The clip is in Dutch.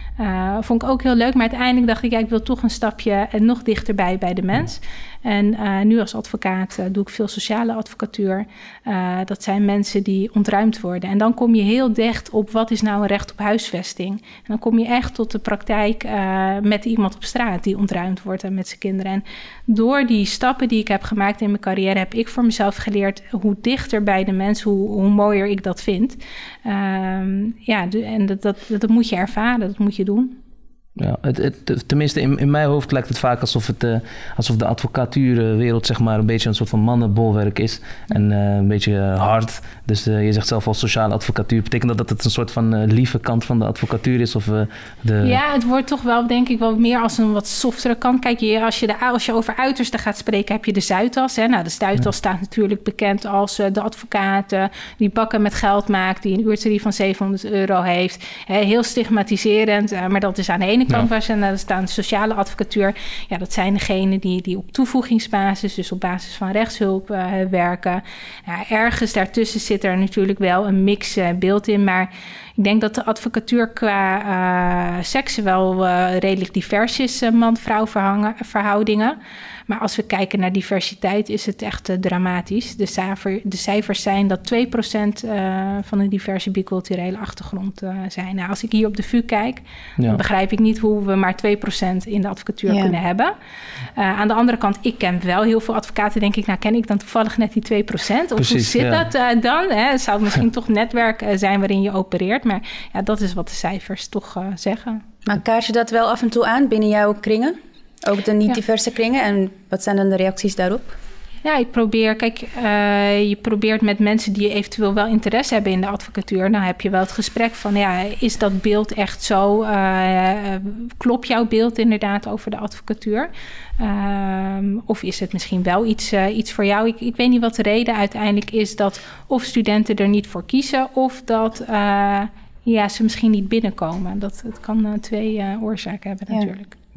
Uh, vond ik ook heel leuk, maar uiteindelijk dacht ik, ja, ik wil toch een stapje nog dichterbij bij de mens. En uh, nu als advocaat uh, doe ik veel sociale advocatuur. Uh, dat zijn mensen die ontruimd worden. En dan kom je heel dicht op wat is nou een recht op huisvesting. En dan kom je echt tot de praktijk met iemand op straat die ontruimd wordt en met zijn kinderen. En door die stappen die ik heb gemaakt in mijn carrière, heb ik voor mezelf geleerd hoe dichter bij de mens, hoe, hoe mooier ik dat vind. ja, en dat, dat, dat moet je ervaren, dat moet je doen. Ja, het, het, tenminste, in, in mijn hoofd lijkt het vaak alsof, het, uh, alsof de advocatuurwereld zeg maar, een beetje een soort van mannenbolwerk is. En uh, een beetje hard. Dus uh, je zegt zelf al sociale advocatuur. Betekent dat dat het een soort van lieve kant van de advocatuur is? Of, de... Ja, het wordt toch wel, denk ik, wel meer als een wat softere kant. Kijk, je, als, je de, als je over uitersten gaat spreken, heb je de Zuidas. Hè? Nou, de Zuidas ja. staat natuurlijk bekend als de advocaat die bakken met geld maakt, die een uurtarief van 700 euro heeft. heel stigmatiserend, maar dat is aan de ene ene kant ja. waar ze staan sociale advocatuur. Ja, dat zijn degenen die, die op toevoegingsbasis, dus op basis van rechtshulp uh, werken. Ja, ergens daartussen zit er natuurlijk wel een mix uh, beeld in, maar ik denk dat de advocatuur qua uh, seks wel redelijk divers is, man-vrouw verhoudingen. Maar als we kijken naar diversiteit, is het echt uh, dramatisch. De, cijfer, de, cijfers zijn dat 2% uh, van een diverse biculturele achtergrond uh, zijn. Nou, als ik hier op de VU kijk, ja. dan begrijp ik niet hoe we maar 2% in de advocatuur ja. kunnen hebben. aan de andere kant, ik ken wel heel veel advocaten. Denk ik, nou ken ik dan toevallig net die 2%? Of Precies, hoe zit ja. dat dan? Hè? Zou het misschien toch netwerk zijn waarin je opereert? Maar ja, dat is wat de cijfers toch zeggen. Maar kaart je dat wel af en toe aan binnen jouw kringen? Ook de niet-diverse kringen. En wat zijn dan de reacties daarop? Ja, ik probeer, kijk, uh, je probeert met mensen die eventueel wel interesse hebben in de advocatuur. Dan heb je wel het gesprek van, ja, is dat beeld echt zo? Uh, klopt jouw beeld inderdaad over de advocatuur? Uh, of is het misschien wel iets, iets voor jou? Ik, ik weet niet wat de reden uiteindelijk is dat of studenten er niet voor kiezen, of dat ja, ze misschien niet binnenkomen. Dat, het kan twee oorzaken hebben natuurlijk.